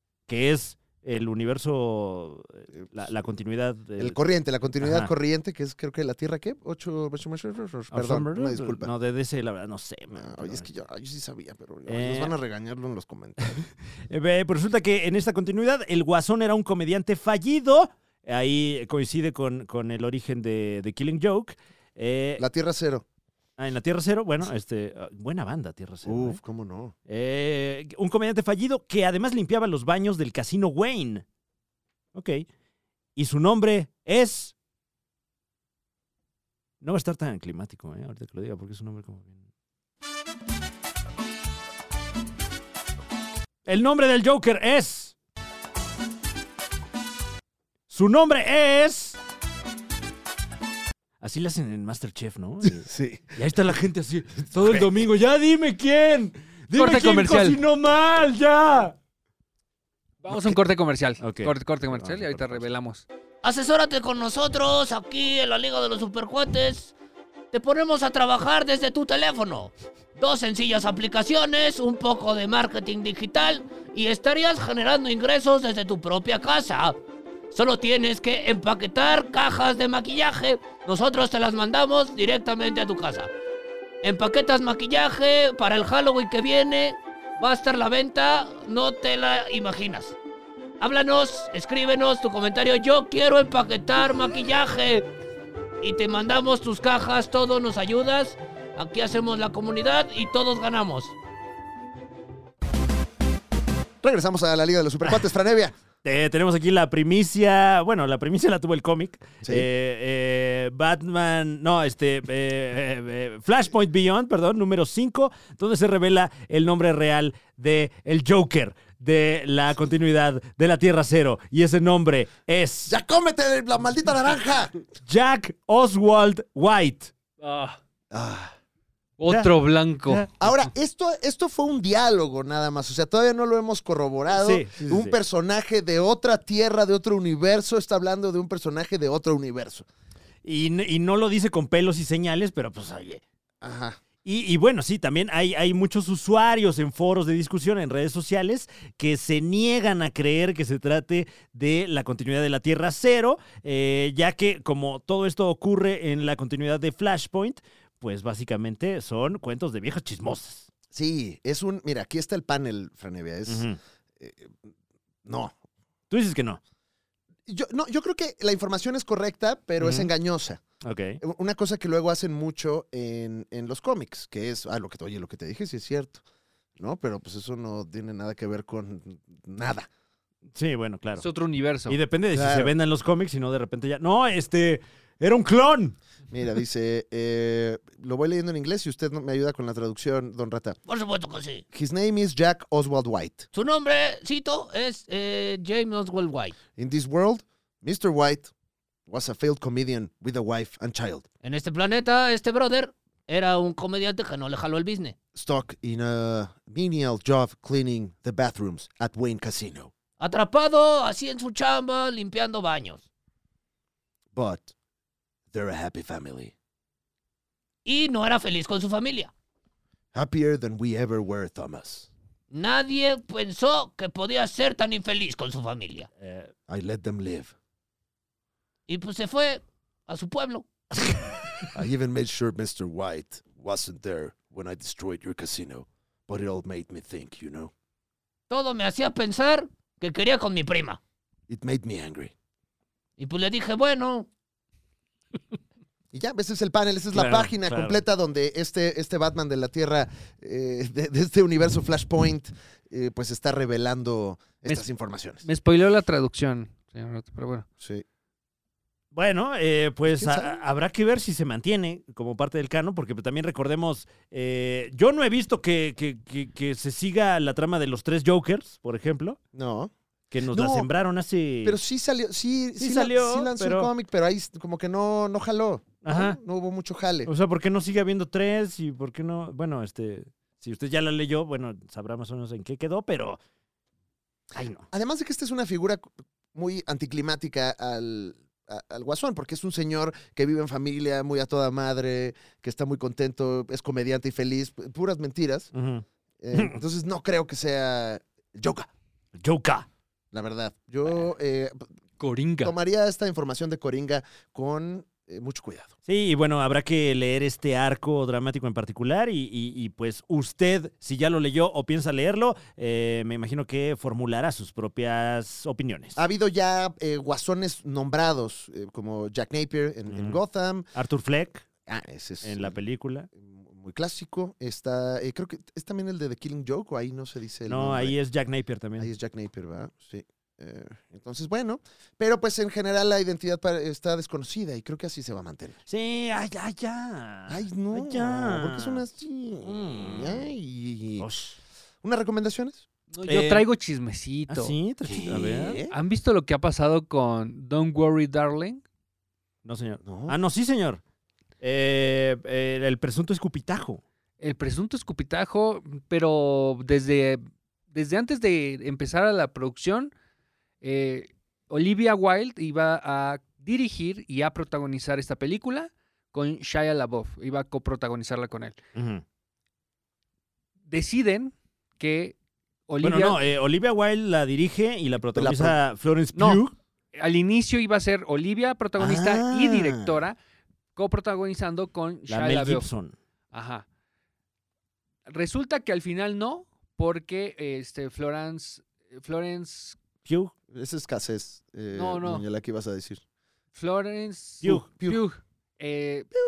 que es el universo, eh, la, la continuidad del... El corriente, la continuidad Ajá. corriente, que es creo que la Tierra, ¿qué? 8, perdón, una disculpa. pues, No, de DC, la verdad, no sé. man, Ah, no oye, es que yo, yo sí sabía, pero no, Eh. nos van a regañarlo en los comentarios. Eh, ve, pues resulta que en esta continuidad el Guasón era un comediante fallido. Ahí coincide con, con el origen de, de Killing Joke. Eh, La Tierra Cero. ah, en la Tierra Cero, bueno, este, ah, buena banda Tierra Cero. ¿eh? Uf, cómo no. Eh, un comediante fallido que además limpiaba los baños del casino Wayne. Ok. Y su nombre es... No va a estar tan climático, ¿eh? ahorita que lo diga, porque es un nombre como bien... El nombre del Joker es... Su nombre es. Así le hacen en Masterchef, ¿no? Y Sí. ahí está la gente así, todo el domingo. ¡Ya dime quién! ¡Dime Corte quién comercial. cocinó mal! ¡Ya! Vamos a un corte comercial. Ok. Corte, corte comercial Vamos y a ahorita corte. revelamos. Asesórate con nosotros aquí en la Liga de los Supercuates. Te ponemos a trabajar desde tu teléfono. Dos sencillas aplicaciones, un poco de marketing digital y estarías generando ingresos desde tu propia casa. Solo tienes que empaquetar cajas de maquillaje. Nosotros te las mandamos directamente a tu casa. Empaquetas maquillaje para el Halloween que viene. Va a estar la venta, no te la imaginas. Háblanos, escríbenos tu comentario. Yo quiero empaquetar maquillaje. Y te mandamos tus cajas, todo nos ayudas. Aquí hacemos la comunidad y todos ganamos. Regresamos a la Liga de los Supercuates, Franevia. Eh, tenemos aquí la primicia. Bueno, la primicia la tuvo el cómic. Sí. Eh, eh, Batman. No, este. eh, eh, eh, Flashpoint Beyond, perdón, número 5, donde se revela el nombre real de el Joker de la continuidad de la Tierra Cero. Y ese nombre es ¡Ya cómete la maldita naranja! Jack Oswald White. Ah. Otro blanco. ya. Ahora, esto, esto fue un diálogo nada más, o sea, todavía no lo hemos corroborado. Sí, sí, sí, un sí. personaje de otra tierra, de otro universo, está hablando de un personaje de otro universo. Y, n- y no lo dice con pelos y señales, pero pues oye. Ajá. Y, y bueno, sí, también hay, hay muchos usuarios en foros de discusión, en redes sociales, que se niegan a creer que se trate de la continuidad de la Tierra Cero, eh, ya que como todo esto ocurre en la continuidad de Flashpoint, pues básicamente son cuentos de viejas chismosas. Sí, es un. Mira, aquí está el panel, Franevia. Es. Ujú. eh, no. Tú dices que no. Yo, no, yo creo que la información es correcta, pero es Ujú. engañosa. Eh, Ok. Una cosa que luego hacen mucho en, en los cómics, que es, ah, lo que, te- oye, lo que te dije sí es cierto, ¿no? Pero pues eso no tiene nada que ver con nada. Sí, bueno, claro. Es otro universo. Y depende de si se Claro. vendan los cómics y no de repente ya. No, este. Era un clon. Mira, dice, eh, lo voy leyendo en inglés y usted no- me ayuda con la traducción, don Rata. Por supuesto que sí. His name is Jack Oswald White. Su nombre, cito, es eh, James Oswald White. In this world, Mr. White was a failed comedian with a wife and child, En este planeta, este brother era un comediante que no le jaló el business. stuck in a menial job cleaning the bathrooms at Wayne Casino. Atrapado así en su chamba, limpiando baños. But they're a happy family. Y no era feliz con su familia. Happier than we ever were, Thomas. Nadie pensó que podía ser tan infeliz con su familia. Eh, I let them live. Y pues se fue a su pueblo. I even made sure Mr. White wasn't there when I destroyed your casino. But it all made me think, you know? Todo me hacía pensar que quería con mi prima. It made me angry. Y pues le dije, bueno, Y ya, ese es el panel, esa es la Claro, página claro. completa donde este, este Batman de la Tierra, eh, de, de este universo Flashpoint, eh, pues está revelando Me- estas informaciones. Me spoileó la traducción, señor Roto, pero bueno. Sí. Bueno, eh, pues ¿Quién a- sabe? habrá que ver si se mantiene como parte del canon, porque pues, también recordemos, eh, yo no he visto que, que- que- que se siga la trama de los tres Jokers, por ejemplo, No. que nos la No, sembraron hace... Pero sí salió, sí, Sí lan- salió, sí lanzó pero- un cómic, pero ahí como que no, no jaló. ¿no? Ajá. No hubo mucho jale. O sea, ¿por qué no sigue habiendo tres y por qué no? Bueno, este, si usted ya la leyó, bueno, sabrá más o menos en qué quedó, pero... Ay, no. Además de que esta es una figura cu- muy anticlimática al, a- al guasón, porque es un señor que vive en familia, muy a toda madre, que está muy contento, es comediante y feliz, pu- puras mentiras. Ujú. Eh, entonces no creo que sea Joker, Joka. la verdad. Yo eh, p- Coringa. tomaría esta información de Coringa con eh, mucho cuidado. Sí, y bueno, habrá que leer este arco dramático en particular y, y- y, pues usted, si ya lo leyó o piensa leerlo, eh, me imagino que formulará sus propias opiniones. Ha habido ya eh, guasones nombrados, eh, como Jack Napier en, en Ujú. Gotham. Arthur Fleck Ah, ese es en la película. muy clásico. Está, eh, creo que es también el de The Killing Joke, o ahí no se dice el No, nombre. ahí es Jack Napier también. Ahí es Jack Napier, ¿verdad? Sí. Eh, entonces, bueno, pero pues en general la identidad pa- está desconocida y creo que así se va a mantener. Sí, ay, ay, ya. Ay, no, Ay, Ah, ya. porque son así. Mm. Ay. Osh. ¿Unas recomendaciones? No, yo Eh, ¿Ah, traigo chismecito. ¿Así? A ver. ¿Han visto lo que ha pasado con Don't Worry Darling? No, señor. No. Ah, no, sí, señor. Eh, eh, el presunto escupitajo. El presunto escupitajo, pero desde, desde antes de empezar a la producción, eh, Olivia Wilde iba a dirigir y a protagonizar esta película con Shia LaBeouf. Iba a coprotagonizarla con él. Deciden que Olivia... Bueno, no, eh, Olivia Wilde la dirige y la protagoniza Florence No. Pugh. al inicio iba a ser Olivia protagonista y Ah. directora, coprotagonizando con La Shia Mel LaBeouf. Gibson. Ajá. Resulta que al final no, porque este Florence Florence Pugh. Es escasez, eh, No, no. Muñela, ¿qué ibas a decir? Florence Pugh, Pugh, eh,